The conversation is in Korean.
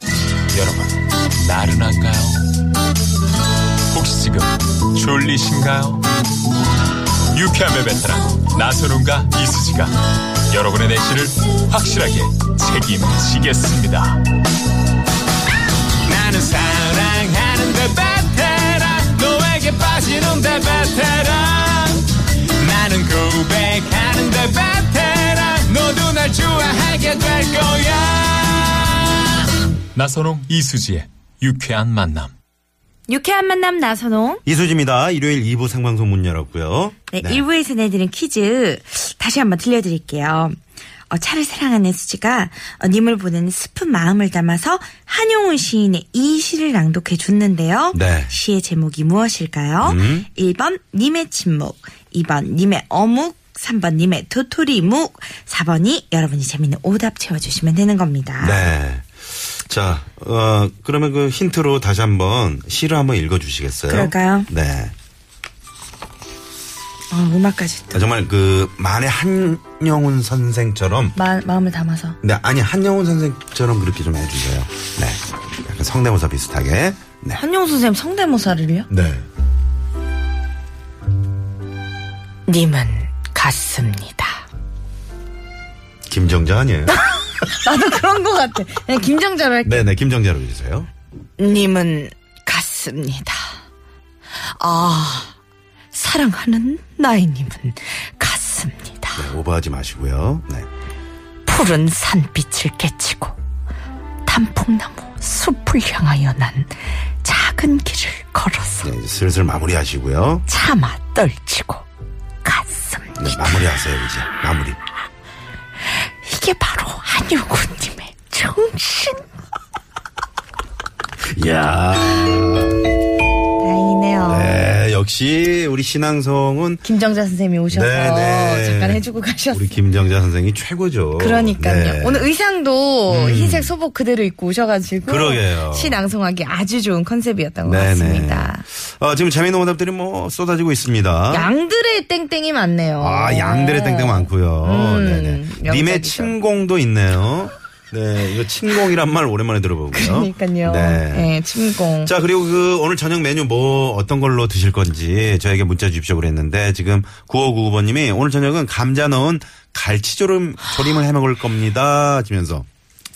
여러분, 나른한가요? 혹시 지금 졸리신가요? 유쾌함의 베테랑 나선웅과 이수지가 여러분의 내실을 확실하게 책임지겠습니다. 나는 사랑하는데 베테랑 너에게 빠지는데 베테랑 나는 고백하는데 베테랑 너도 날 좋아하게 될 거야. 나선홍 이수지의 유쾌한 만남. 유쾌한 만남 나선홍. 이수지입니다. 일요일 2부 생방송 문 열었고요. 네, 1부에서 내드린 퀴즈 다시 한번 들려드릴게요. 어, 차를 사랑하는 수지가 어, 님을 보내는 슬픈 마음을 담아서 한용운 시인의 이 시를 낭독해 줬는데요. 네. 시의 제목이 무엇일까요? 1번 님의 침묵, 2번 님의 어묵, 3번 님의 도토리 묵, 4번이 여러분이 재밌는 오답 채워주시면 되는 겁니다. 네. 자, 어, 그러면 그 힌트로 다시 한번 시를 한번 읽어주시겠어요? 그럴까요? 네. 어, 음악까지 또. 자, 정말 그 만의 한영훈 선생처럼. 마, 마음을 담아서. 네, 아니 한영훈 선생처럼 그렇게 좀 해주세요. 네. 약간 성대모사 비슷하게. 네. 한용 선생님 성대모사를요? 네. 님은 갔습니다. 김정자 아니에요? 나도 그런 것 같아. 그냥 김정자로 할게. 네네, 김정자로 해주세요. 님은 갔습니다. 아, 사랑하는 나이님은 갔습니다. 네, 오버하지 마시고요. 네. 푸른 산빛을 깨치고 단풍나무 숲을 향하여 난 작은 길을 걸어서 네, 이제 슬슬 마무리하시고요. 차마 떨치고 갔습니다. 네, 마무리하세요, 이제. 마무리. 이게 바로 한효군님의 정신. 이야. 다행이네요. 네, 역시 우리 신앙성은 김정자 선생님이 오셔서 네네. 잠깐 해주고 가셨어요. 우리 김정자 선생이 최고죠. 그러니까요. 네. 음. 오늘 의상도 흰색 소복 그대로 입고 오셔가지고 그러게요. 시낭송하기 아주 좋은 컨셉이었던 것 네네. 같습니다. 어, 지금 재미있는 오답들이 뭐 쏟아지고 있습니다. 양들의 땡땡이 많네요. 아, 양들의 땡땡 많고요. 음, 네네. 명작이죠. 님의 침공도 있네요. 네, 이거 침공이란 말 오랜만에 들어보고요. 그러니까요. 네. 네, 침공. 자, 그리고 그 오늘 저녁 메뉴 뭐 어떤 걸로 드실 건지 저에게 문자 주십시오 그랬는데 지금 9599번님이 오늘 저녁은 감자 넣은 갈치조림 조림을 해 먹을 겁니다. 하시면서.